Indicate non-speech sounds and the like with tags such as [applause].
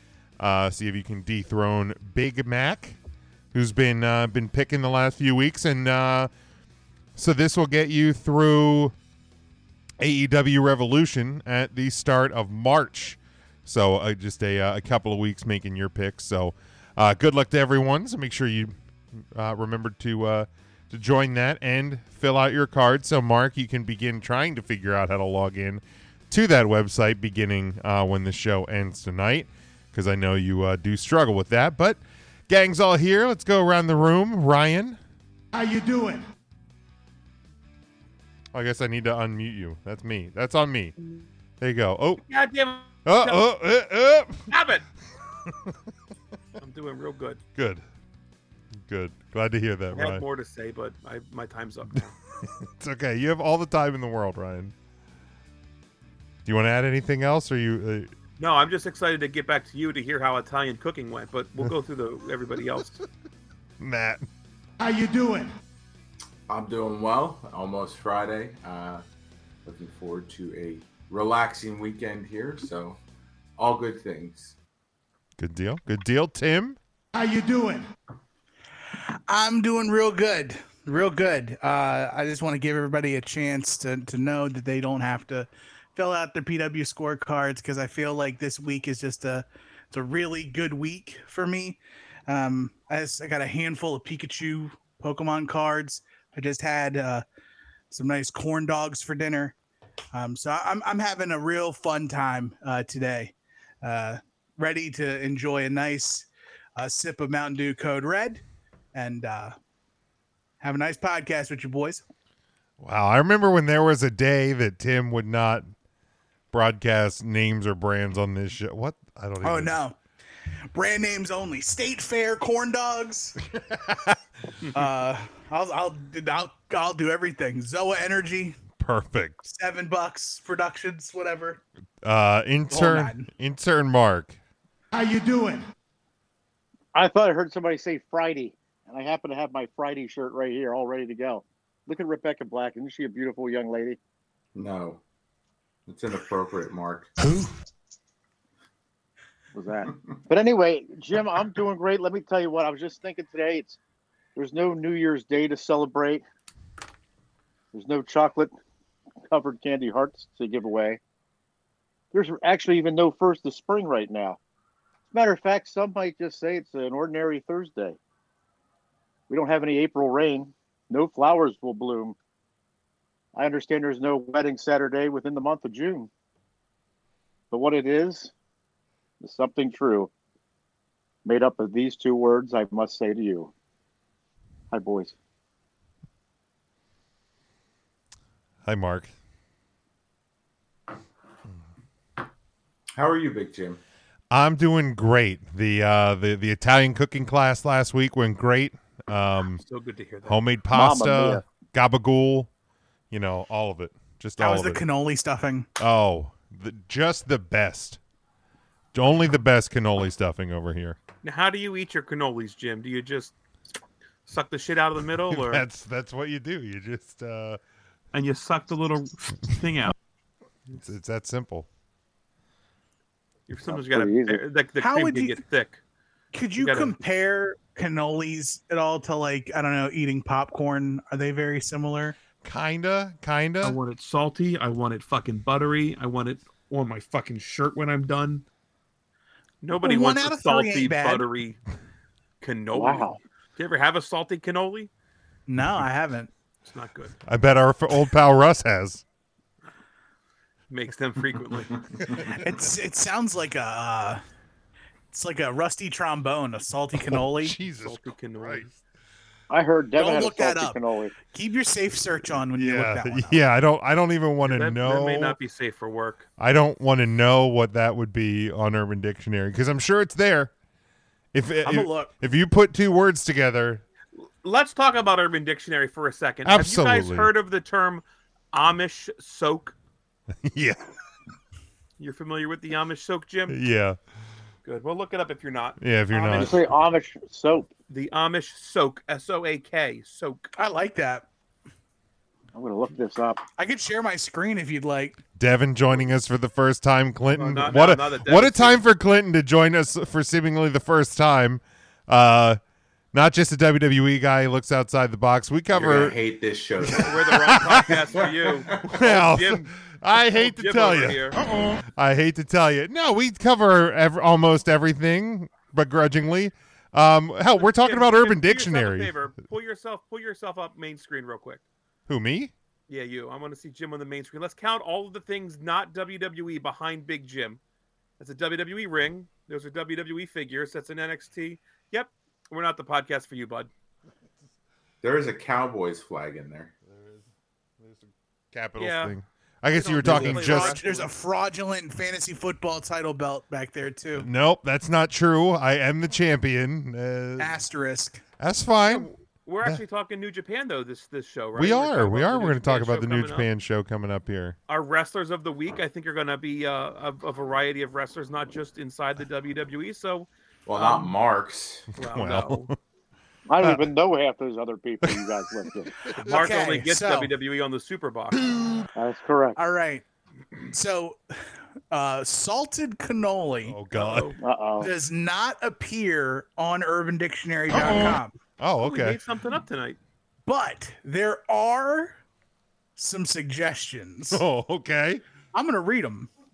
uh, see if you can dethrone big mac who's been uh, been picking the last few weeks and uh, so this will get you through AEW E Revolution at the start of March. So uh, just a, uh, a couple of weeks making your picks. So uh, good luck to everyone. So make sure you uh, remember to uh, to join that and fill out your card. So Mark, you can begin trying to figure out how to log in to that website beginning uh, when the show ends tonight, because I know you uh, do struggle with that. But gang's all here. Let's go around the room. Ryan, How you doing? I guess I need to unmute you. That's me. That's on me. There you go. Oh, God damn it. oh, oh, oh, oh. Stop it. I'm doing real good. Good. Good. Glad to hear that, I have Ryan. more to say, but I, my time's up now. It's okay. You have all the time in the world, Ryan. Do you want to add anything else, or you? Uh, no, I'm just excited to get back to you to hear how Italian cooking went, but we'll go through the everybody else. Matt, How you doing? I'm doing well. Almost Friday. Uh, looking forward to a relaxing weekend here. So, all good things. good deal. Good deal. Tim, How you doing? I'm doing real good, real good. Uh, I just want to give everybody a chance to to know that they don't have to fill out their PW scorecards because I feel like this week is just a it's a really good week for me. Um, I just, I got a handful of Pikachu Pokemon cards. I just had uh, some nice corn dogs for dinner. Um, so I'm I'm having a real fun time uh, today. Uh, ready to enjoy a nice uh, sip of Mountain Dew Code Red and uh, have a nice podcast with you boys. Wow, I remember when there was a day that Tim would not broadcast names or brands on this show. What? I don't. Even Oh no, brand names only. State Fair corn [laughs] dogs. uh, I'll, I'll I'll I'll do everything. Zoa Energy, Perfect. Seven Bucks Productions, whatever. Uh, nine. intern, intern Mark. How you doing? I thought I heard somebody say Friday, and I happen to have my Friday shirt right here, all ready to go. Look at Rebecca Black. Isn't she a beautiful young lady? No, it's inappropriate, Mark. was that. [laughs] but anyway, Jim, I'm doing great. Let me tell you what I was just thinking today. It's there's no New Year's Day to celebrate. There's no chocolate covered candy hearts to give away. There's actually even no first of spring right now. As a matter of fact, some might just say it's an ordinary Thursday. We don't have any April rain. No flowers will bloom. I understand there's no wedding Saturday within the month of June. But what it is, is something true made up of these two words I must say to you. Hi, boys. Hi, Mark. How are you, Big Jim? I'm doing great. The uh, the the Italian cooking class last week went great. Um, So good to hear that. homemade Mamma pasta, gabagool, you know, all of it. Just That all was of the it. cannoli stuffing. oh, the, just the best. Only the best cannoli stuffing over here. Now, how do you eat your cannolis, Jim? Do you just suck the shit out of the middle, or [laughs] That's that's what you do. You just uh, and you suck the little thing out? it's, it's that simple. You sometimes got pretty easy. to like the How cream would can you- get thick. Could you gotta- compare cannolis at all to like I don't know eating popcorn? Are they very similar? Kinda, kinda. I want it salty. I want it fucking buttery. I want it on my fucking shirt when I'm done. Nobody Well, one wants out a of three salty, ain't bad. buttery Oh, cannoli. Wow. Do you ever have a salty cannoli? No, I haven't. It's not good. I bet our f- old pal Russ has. Makes them [laughs] frequently. It's it sounds like a uh, it's like a rusty trombone, a Oh, salty cannoli. Jesus salty cannoli. Christ. I heard Devin Don't had a look that salty up. cannoli. Keep your safe search on when you look Yeah, that one up. yeah. I don't. I don't even want That, to that know. may not be safe for work. I don't want to know what that would be on Urban Dictionary because I'm sure it's there. If if, I'ma look. if you put two words together, [laughs] Let's talk about Urban Dictionary for a second. Have you Absolutely. guys heard of the term Amish soak? yeah, You're familiar with the Amish soak, Jim? yeah, Good. Well, look it up if you're not. yeah. If you're Amish- You not, say Amish soap. The Amish soak, S O A K, soak. I like that. I'm gonna look this up. I could share my screen if you'd like. Devin joining us for the first time, Clinton. Well, not- what not- a not that what a Devin's time for Clinton to join us for seemingly the first time. Uh, not just a WWE guy who looks outside the box. We You're gonna cover. hate this show. [laughs] We're the wrong podcast for you. [laughs] Well, Jim- I hate to Jim tell over you. here. I hate to tell you. No, we cover ev- almost everything begrudgingly. Um, hell, we're talking Jim, about Jim, Urban do yourself a Dictionary. favor. Pull yourself, pull yourself up main screen real quick. Who me? Yeah, you. I want to see Jim on the main screen. Let's count all of the things not WWE behind Big Jim. That's a WWE ring. Those are WWE figures. That's an NXT. Yep. We're not the podcast for you, bud. There is a Cowboys flag in there. Capitals Yeah. thing. I guess We you were don't talking really just. watch- There's a fraudulent fantasy football title belt back there too. Nope, that's not true. I am the champion. Ah, Uh, Asterisk. that's fine. We're actually talking New Japan though. This this show, right? We We're are. talking We about are. the We're going to talk about show the New coming up. Japan show coming up here. Our wrestlers of the week, I think, are going to be uh, a, a variety of wrestlers, not just inside the WWE. So, Well, not Um, [laughs] Mark's. well, Well. [laughs] no. I Uh, don't even know half those other people you guys listed. Mark Okay, only gets so- WWE on the [laughs] Super Box. Oh, That's correct. All right. So, uh, salted cannoli Oh God. Uh oh. does not appear [gasps] on UrbanDictionary.com, [laughs] Oh, We okay. made something up tonight. but there are some suggestions. [laughs] Oh, okay. I'm going to read them.